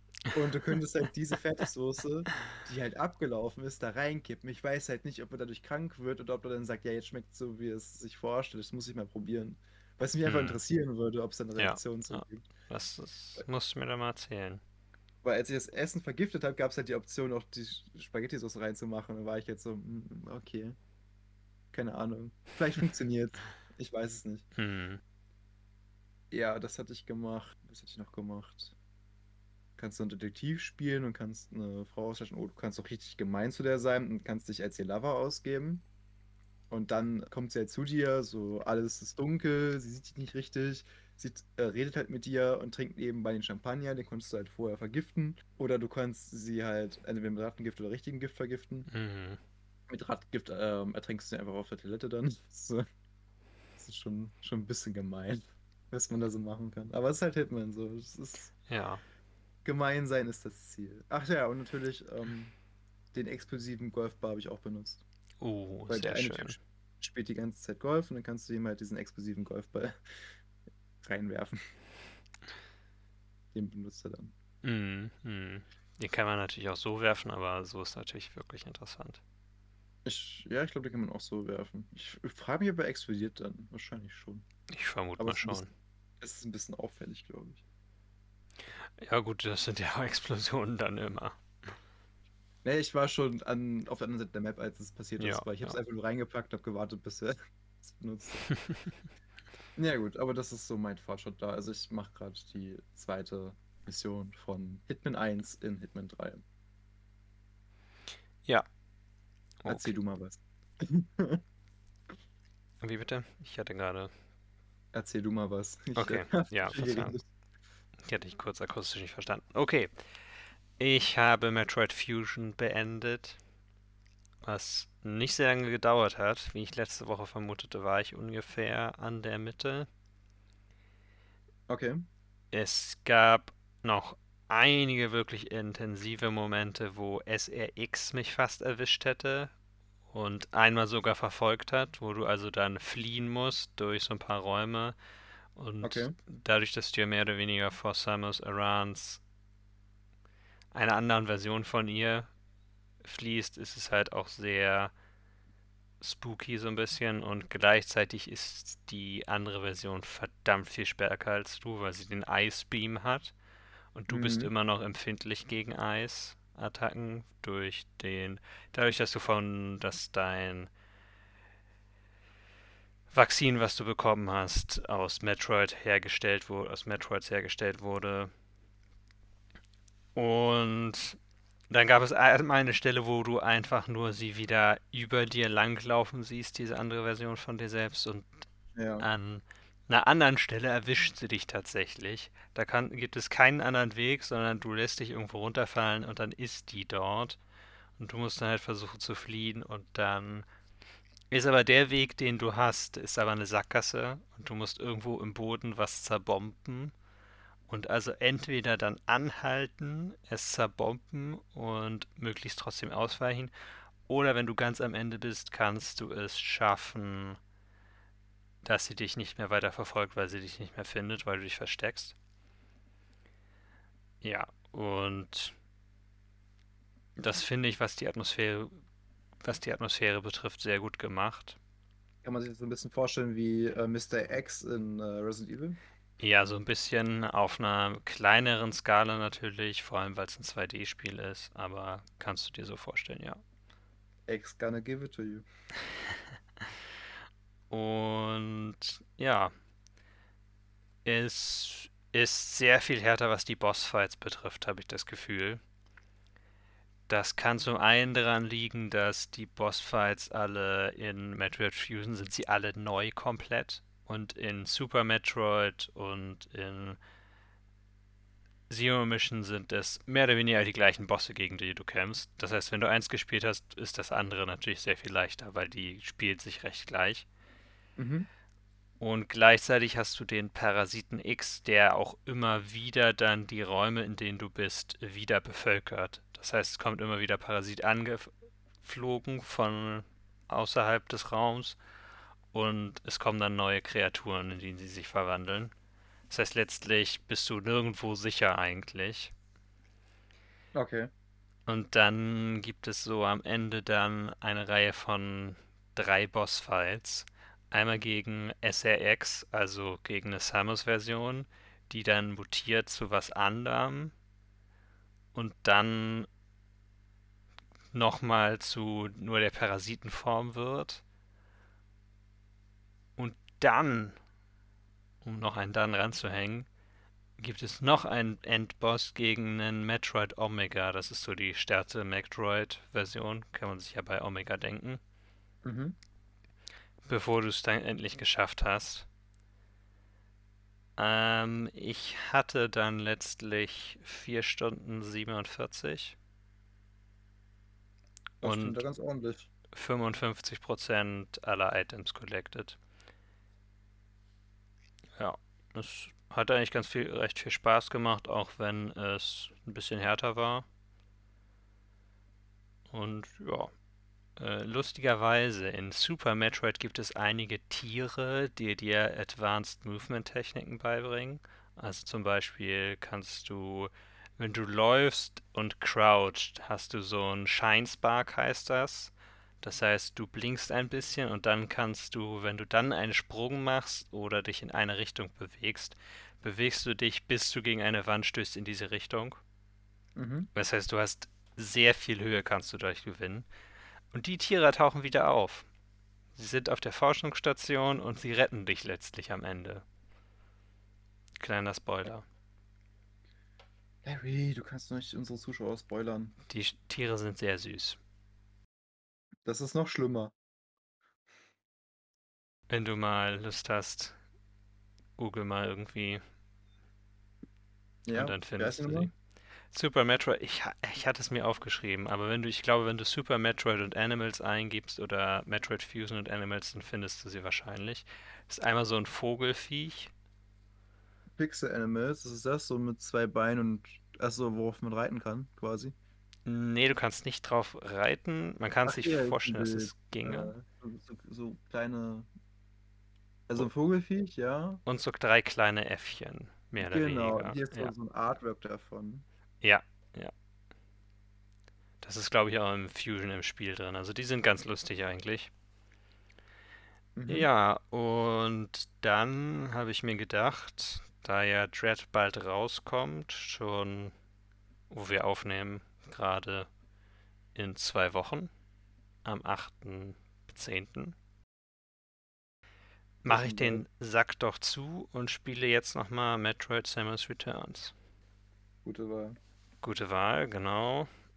Und du könntest halt diese Fertigsoße, die halt abgelaufen ist, da reinkippen. Ich weiß halt nicht, ob er dadurch krank wird oder ob er dann sagt, ja, jetzt schmeckt es so, wie es sich vorstellt. Das muss ich mal probieren. Was mich einfach Hm. interessieren würde, ob es eine Ja, Reaktion zu ja. gibt. Das, das musst du mir da mal erzählen. Weil als ich das Essen vergiftet habe, gab es halt die Option, auch die Spaghetti-Sauce reinzumachen. Da war ich jetzt so, mm, okay. Keine Ahnung. Vielleicht funktioniert. Ich weiß es nicht. Hm. Ja, das hatte ich gemacht. Was hatte ich noch gemacht? Kannst du einen Detektiv spielen und kannst eine Frau ausstechen. Oh, du kannst auch richtig gemein zu der sein und kannst dich als ihr Lover ausgeben. Und dann kommt sie halt zu dir, so alles ist dunkel, sie sieht dich nicht richtig, sie äh, redet halt mit dir und trinkt nebenbei den Champagner, den konntest du halt vorher vergiften. Oder du kannst sie halt entweder mit Rattengift oder richtigen Gift vergiften. Mhm. Mit Rattengift ähm, ertrinkst du sie einfach auf der Toilette dann. So. Das ist schon, schon ein bisschen gemein, was man da so machen kann. Aber es ist halt Hitman so. Es ist Ja. Gemein sein ist das Ziel. Ach ja, und natürlich ähm, den explosiven Golfbar habe ich auch benutzt. Uh, Weil sehr schön. Typ spielt die ganze Zeit Golf und dann kannst du ihm halt diesen explosiven Golfball reinwerfen. Den benutzt er dann. Mhm. Mhm. Den kann man natürlich auch so werfen, aber so ist natürlich wirklich interessant. Ich, ja, ich glaube, den kann man auch so werfen. Ich, ich frage mich, ob er explodiert dann. Wahrscheinlich schon. Ich vermute Aber mal schon. Es ist ein bisschen auffällig, glaube ich. Ja gut, das sind ja auch Explosionen dann immer. Nee, ich war schon an, auf der anderen Seite der Map, als es passiert Ja, ist, weil ich habe es ja. einfach nur reingepackt, habe gewartet, bis er es benutzt. ja gut, aber das ist so mein Fortschritt da. Also ich mache gerade die zweite Mission von Hitman 1 in Hitman 3. Erzähl Okay. du mal was. Wie bitte? Ich hatte gerade, Erzähl du mal was. Ich, Okay, ja, Verzeihung. Ich hatte dich kurz akustisch nicht verstanden. Okay. Ich habe Metroid Fusion beendet, was nicht sehr lange gedauert hat. Wie ich letzte Woche vermutete, war ich ungefähr an der Mitte. Okay. Es gab noch einige wirklich intensive Momente, wo SRX mich fast erwischt hätte und einmal sogar verfolgt hat, wo du also dann fliehen musst durch so ein paar Räume und Okay. dadurch, dass du ja mehr oder weniger vor Samus Arans einer anderen Version von ihr fließt, ist es halt auch sehr spooky so ein bisschen und gleichzeitig ist die andere Version verdammt viel stärker als du, weil sie den Ice Beam hat und du bist Mhm. immer noch empfindlich gegen Eisattacken durch den dadurch, dass du von dass dein Vakzin, was du bekommen hast, aus Metroid hergestellt wurde, aus Metroids hergestellt wurde. Und dann gab es einmal eine Stelle, wo du einfach nur sie wieder über dir langlaufen siehst, diese andere Version von dir selbst. Und Ja. an einer anderen Stelle erwischt sie dich tatsächlich. Da kann, gibt es keinen anderen Weg, sondern du lässt dich irgendwo runterfallen und dann ist die dort. Und du musst dann halt versuchen zu fliehen und dann ist aber der Weg, den du hast, ist aber eine Sackgasse und du musst irgendwo im Boden was zerbomben. Und also entweder dann anhalten, es zerbomben und möglichst trotzdem ausweichen, oder wenn du ganz am Ende bist, kannst du es schaffen, dass sie dich nicht mehr weiter verfolgt, weil sie dich nicht mehr findet, weil du dich versteckst. Ja, und das finde ich, was die Atmosphäre, was die Atmosphäre betrifft, sehr gut gemacht. Kann man sich das so ein bisschen vorstellen wie äh, Mr. X in äh, Resident Evil? Ja, so ein bisschen auf einer kleineren Skala natürlich, vor allem weil es ein 2D-Spiel ist, aber kannst du dir so vorstellen, ja. X gonna give it to you. Und ja, es ist sehr viel härter, was die Bossfights betrifft, habe ich das Gefühl. Das kann zum einen daran liegen, dass die Bossfights alle in Metroid Fusion sind sie alle neu komplett und in Super Metroid und in Zero Mission sind es mehr oder weniger die gleichen Bosse, gegen die du kämpfst. Das heißt, wenn du eins gespielt hast, ist das andere natürlich sehr viel leichter, weil die spielt sich recht gleich. Mhm. Und gleichzeitig hast du den Parasiten X, der auch immer wieder dann die Räume, in denen du bist, wieder bevölkert. Das heißt, es kommt immer wieder Parasit angeflogen von außerhalb des Raums und es kommen dann neue Kreaturen, in die sie sich verwandeln. Das heißt, letztlich bist du nirgendwo sicher eigentlich. Okay. Und dann gibt es so am Ende dann eine Reihe von drei Bossfights. Einmal gegen SRX, also gegen eine Samus-Version, die dann mutiert zu was anderem. Und dann nochmal zu nur der Parasitenform wird. Und dann, um noch einen dann ranzuhängen, gibt es noch einen Endboss gegen einen Metroid Omega. Das ist so die stärkste Metroid-Version, kann man sich ja bei Omega denken. Mhm. Bevor du es dann endlich geschafft hast. Ähm, ich hatte dann letztlich 4 Stunden 47 Das und ganz ordentlich. 55% aller Items collected. Ja, es hat eigentlich ganz viel, recht viel Spaß gemacht, auch wenn es ein bisschen härter war. Und ja, äh, lustigerweise in Super Metroid gibt es einige Tiere, die dir Advanced Movement Techniken beibringen. Also zum Beispiel kannst du, wenn du läufst und crouched, hast du so ein Shine Spark heißt das. Das heißt, du blinkst ein bisschen und dann kannst du, wenn du dann einen Sprung machst oder dich in eine Richtung bewegst, bewegst du dich, bis du gegen eine Wand stößt in diese Richtung. Mhm. Das heißt, du hast sehr viel Höhe kannst du dadurch gewinnen. Und die Tiere tauchen wieder auf. Sie sind auf der Forschungsstation und sie retten dich letztlich am Ende. Kleiner Spoiler. Larry, du kannst doch nicht unsere Zuschauer spoilern. Die Tiere sind sehr süß. Das ist noch schlimmer. Wenn du mal Lust hast, google mal irgendwie Ja, und dann findest du sie. Super Metroid, ich, ich hatte es mir aufgeschrieben, aber wenn du, ich glaube, wenn du Super Metroid und Animals eingibst oder Metroid Fusion und Animals, dann findest du sie wahrscheinlich. Das ist einmal so ein Vogelfiech. Pixel Animals, das ist das so mit zwei Beinen und achso, worauf man reiten kann, quasi. Nee, du kannst nicht drauf reiten. Man kann Ach sich ja, vorstellen, dass es ginge. Äh, so, so, kleine. Also ein Vogelfiech, ja. Und so drei kleine Äffchen, mehr oder Genau, weniger. hier ist so, Ja, so ein Artwork davon. ja, ja. Das ist, glaube ich, auch im Fusion im Spiel drin. Also die sind ganz lustig eigentlich. Mhm. Ja, und dann habe ich mir gedacht, da ja Dread bald rauskommt, schon wo wir aufnehmen, gerade in zwei Wochen, am 8.10., mache ich den Sack doch zu und spiele jetzt nochmal Metroid Samus Returns. Gute Wahl. Gute Wahl, genau.